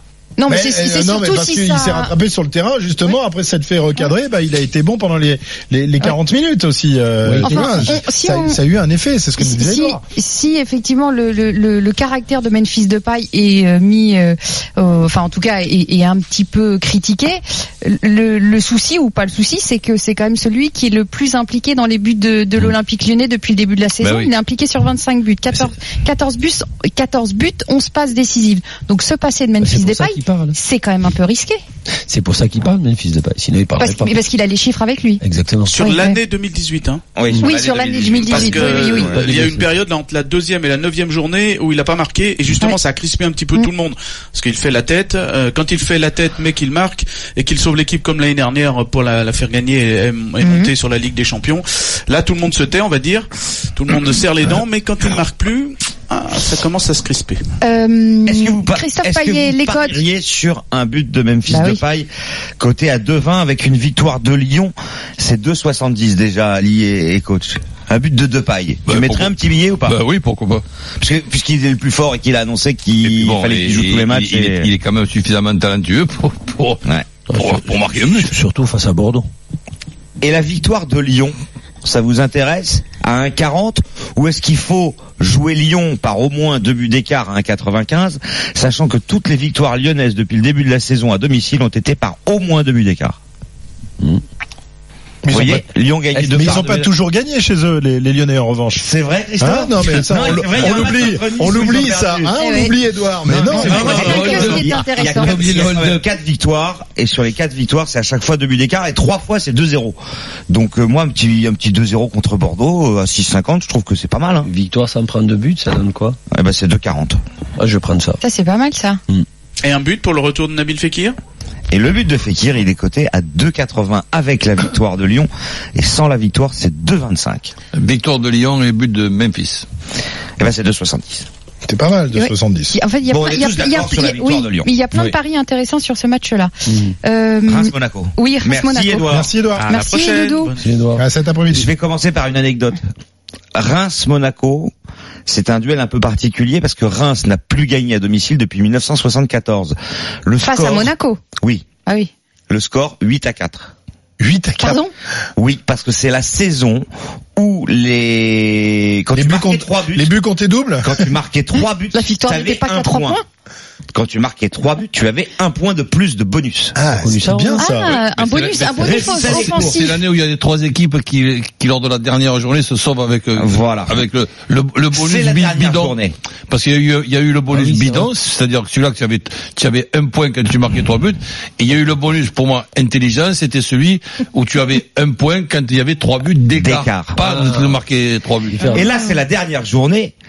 non, mais, Mais, c'est euh, c'est non, mais surtout parce si qu'il ça... s'est rattrapé sur le terrain, justement, après s'être fait recadrer, bah, il a été bon pendant les, les, les 40 minutes aussi. euh, Oui. tu Enfin, vois, on- si ça, on- ça a eu un effet, c'est ce que nous disait si, Edouard. si effectivement le, le, le, le caractère de Memphis Depay est euh, mis, euh, euh, enfin en tout cas est, est un petit peu critiqué, le, le souci ou pas le souci, c'est que c'est quand même celui qui est le plus impliqué dans les buts de, Mm. de l'Olympique Lyonnais depuis le début de Bah la saison. oui. Il est impliqué sur 25 buts, 14, 14 buts, 14 buts, 11 passes décisives. Donc se passer de Bah, Memphis Depay, parle. c'est quand même un peu risqué C'est pour ça qu'il parle, même fils de paille. Sinon, il parlerait parce, pas. mais parce qu'il a les chiffres avec lui. Exactement. Sur Oui, oui. l'année 2018, hein. Oui, sur l'année Parce 2018, que oui, oui, oui. euh, il y a eu une période là, entre la deuxième et la neuvième journée où il a pas marqué et justement Ouais. ça a crispé un petit peu Mm. tout le monde parce qu'il fait la tête. euh, quand il fait la tête mais qu'il marque et qu'il sauve l'équipe comme l'année dernière euh, pour la, la faire gagner et, et Mhm. monter sur la Ligue des Champions, là tout le monde se tait, on va dire, tout le monde serre les dents, mais quand il marque plus, ah, ça commence à se crisper. Euh, Est-ce que vous par- Christophe est-ce que Payet, vous les codes. parieriez sur un but de Memphis Bah oui. Depay côté à 2-20 avec une victoire de Lyon C'est 2,70 déjà Ali et, et coach. Un but de Depay. Bah, tu mettrais pourquoi- un petit billet ou pas Bah oui, pourquoi pas Parce que- Puisqu'il est le plus fort et qu'il a annoncé Et puis qu'il bon, fallait qu'il et- joue tous et- les matchs. Il, il est, et- il est quand même suffisamment talentueux pour pour, Ouais. pour, pour marquer un but. Surtout face à Bordeaux. Et la victoire de Lyon, ça vous intéresse à 1,40 ou est-ce qu'il faut jouer Lyon par au moins deux buts d'écart à 1,95, sachant que toutes les victoires lyonnaises depuis le début de la saison à domicile ont été par au moins deux buts d'écart Mais Hmm. Vous ils ont voyez, Lyon gagne deux Mais ils par n'ont deux pas buts. toujours gagné chez eux, les, les Lyonnais, en revanche. C'est vrai, Hein Christophe non, mais ça, Non, on c'est vrai, il y a un match l'oublie, contre Nice on où ils ont l'oublie ça, perdu. hein, Eh on oui. oublie Edouard, mais non, non, c'est non, pas non, vrai. non, quelque chose qui est Il y a- il y a intéressant. quatre- Oubliez il y le a hold-up. quatre victoires et sur les quatre victoires, c'est à chaque fois deux buts d'écart et trois fois c'est 2-0. Donc euh, moi un petit un petit 2-0 contre Bordeaux euh, à 6,50, je trouve que c'est pas mal. Hein. Victoire sans prendre de but, ça donne quoi Eh ben c'est 2,40. Ah, je vais prendre ça. Hmm. Ça c'est pas mal ça. Et un but pour le retour de Nabil Fekir Et le but de Fekir, il est coté à 2,80 avec la victoire de Lyon. Et sans la victoire, c'est 2,25. Victoire de Lyon et but de Memphis. Et ben c'est 2,70. C'était pas mal de Oui. 70. En fait, il y a Bon, plein- on est il y a- tous il y a- d'accord sur la il y a- victoire de oui, Lyon. mais il y a plein de Oui. Hmm. paris intéressants sur ce match-là. Euh, Reims-Monaco. oui, Reims Merci Monaco. Edouard. Merci Edouard. À la Merci, prochaine. Doudou. Bonne- les doigts. À cet Je après-midi. vais commencer par une anecdote. Reims-Monaco, c'est un duel un peu particulier parce que Reims n'a plus gagné à domicile depuis 1974. Le Face score, à Monaco. Oui, Ah oui. le score 8 à 4. 8 à 4. Pardon Oui, parce que c'est la saison où les quand Les tu buts, marquais comptent, trois buts, les buts comptaient double quand tu marquais trois buts, La victoire t'avais n'était pas un qu'à trois point. points. Quand tu marquais trois buts, tu avais un point de plus de bonus. Ah, connu ça, hein. c'est bien ça. Ah, un Mais c'est bonus, la- un mais bonus c'est- c'est- c'est- C'est offensif. l'année où il y a les trois équipes qui, qui lors de la dernière journée se sauvent avec euh, Voilà. avec le le, le bonus c'est la bi- dernière bidon. journée. Parce qu'il y a eu il y a eu le bonus Ah oui, c'est bidon, c'est-à-dire que celui-là que tu avais tu avais un point quand tu marquais trois buts et il y a eu le bonus pour moi intelligent, c'était celui où tu avais un point quand il y avait trois buts d'écart. D'écart. Pas de marquer trois buts. Différent. Ah. Et là, c'est la dernière journée.